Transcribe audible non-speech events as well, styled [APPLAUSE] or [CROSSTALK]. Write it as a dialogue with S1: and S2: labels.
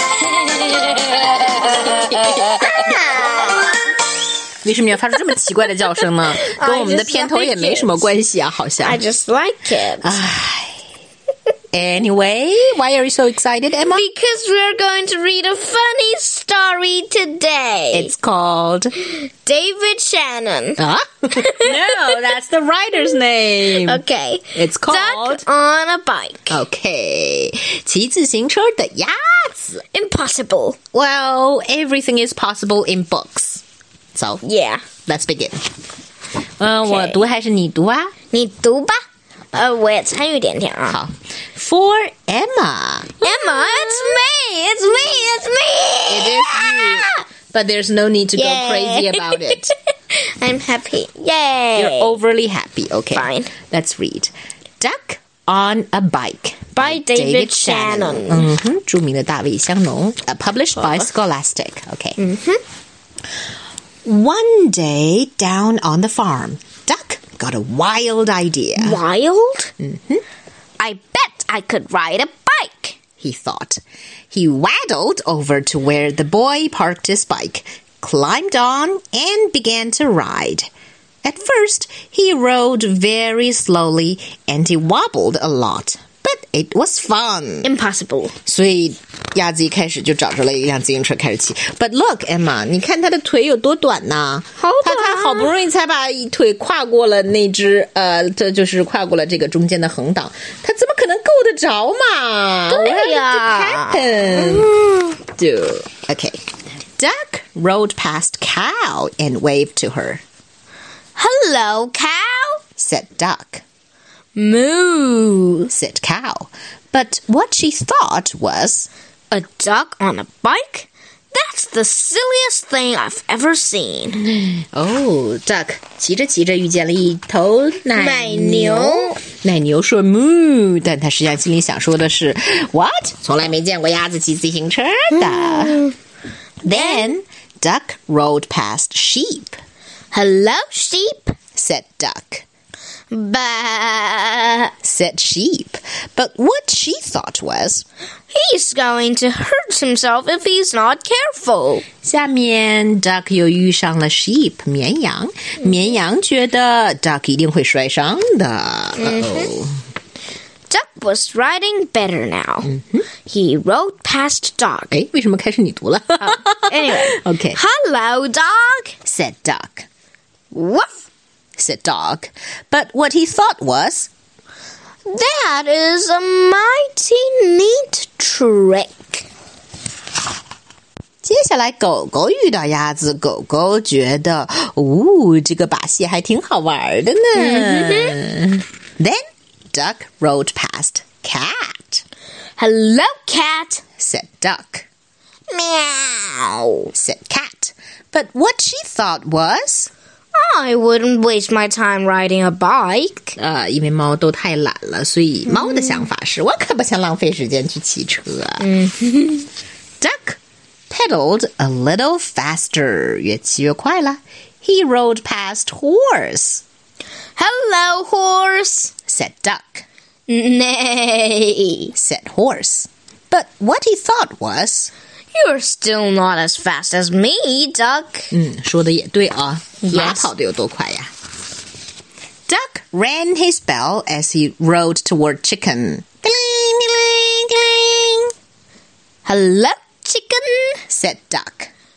S1: 为什么你要发出这么奇怪的叫声 [LAUGHS] 呢？跟我们的片头也没什么关系啊，好
S2: I
S1: 像。
S2: just like it.
S1: Anyway, why are you so excited, Emma?
S2: Because we're going to read a funny story today.
S1: It's [LAUGHS] called
S2: David Shannon.
S1: ah. [LAUGHS] no, that's the writer's name.
S2: Okay.
S1: It's called
S2: Duck on a bike.
S1: okay. 骑自行车的鸭子。
S2: Impossible.
S1: Well, everything is possible in books. So
S2: Yeah.
S1: let's begin. 嗯、我读还是你读啊？
S2: Oh, 你读吧。呃，我也参与点点啊。
S1: 好，For Emma.
S2: Emma, it's me. It's me. It's me.
S1: It is you. But there's no need to go
S2: Yay.
S1: crazy about it.
S2: [LAUGHS] I'm happy. Yay.
S1: You're overly happy. Okay.
S2: Fine.
S1: Let's read. Duck on a Bike
S2: By David Shannon.
S1: 嗯哼，著名的大卫香农。Uh, published by Scholastic. Okay.
S2: Mm-hmm.
S1: One day down on the farm, Duck got a wild idea.
S2: Wild? I bet I could ride a bike.
S1: he thought. He waddled over to where the boy parked his bike, climbed on, and began to ride. At first, he rode very slowly and he wobbled a lot, but it was fun.
S2: Impossible.
S1: 所以鸭子一开始就找着了一辆自行车开始骑。But look, Emma，你看它的腿有多短呐？
S2: 好短啊
S1: 它它好不容易才把一腿跨过了那只呃，这就是跨过了这个中间的横档，它怎么可能够得着嘛？
S2: 对呀
S1: What
S2: [SIGHS]
S1: happened? Do okay. Duck rode past cow and waved to her.
S2: Hello, cow.
S1: Said duck.
S2: Moo.
S1: Said cow. But what she thought was.
S2: A duck on a bike? That's the silliest thing I've ever seen.
S1: 哦、d u c k 骑着骑着遇见了一头奶
S2: 奶牛。
S1: 奶牛说 “moo”，但他实际上心里想说的是 “what”，从来没见过鸭子骑自行车的。Then duck rode past sheep.
S2: Hello, sheep.
S1: Said duck.
S2: Bah.
S1: Said sheep. But what she thought was.
S2: He's going to hurt himself if he's not careful.
S1: 下面 duck 又遇上了 sheep 绵羊，绵羊觉得 duck 一定会摔伤的。哦
S2: Duck was riding better now. He rode past
S1: [LAUGHS]
S2: dog.
S1: 哎，为什么开始你读了
S2: Anyway,
S1: ？OK。
S2: hello, dog.
S1: [LAUGHS] said duck,
S2: Woof.
S1: said dog. But what he thought was,
S2: That is a mighty neat trick.
S1: 接下来狗狗遇到鸭子，狗狗觉得，哦，这个把戏还挺好玩的呢。Then duck rode past cat,
S2: Hello, cat.
S1: said duck,
S2: Meow.
S1: said cat. But what she thought was,
S2: I wouldn't waste my time riding a bike.
S1: 呃，因为猫都太懒了，所以猫的想法是、我可不想浪费时间去骑车。嗯 [LAUGHS] ，Duck pedaled a little faster，越骑越快了。He rode past horse.
S2: Hello, horse.
S1: Said duck.
S2: Nay.
S1: Said horse. But what he thought was，
S2: You're still not as fast as me, duck.
S1: 嗯，说的也对啊，马
S2: Yes.
S1: 跑得有多快呀？Duck ran his bell as he rode toward chicken. Ding, ding, ding,
S2: Hello, chicken.
S1: said duck.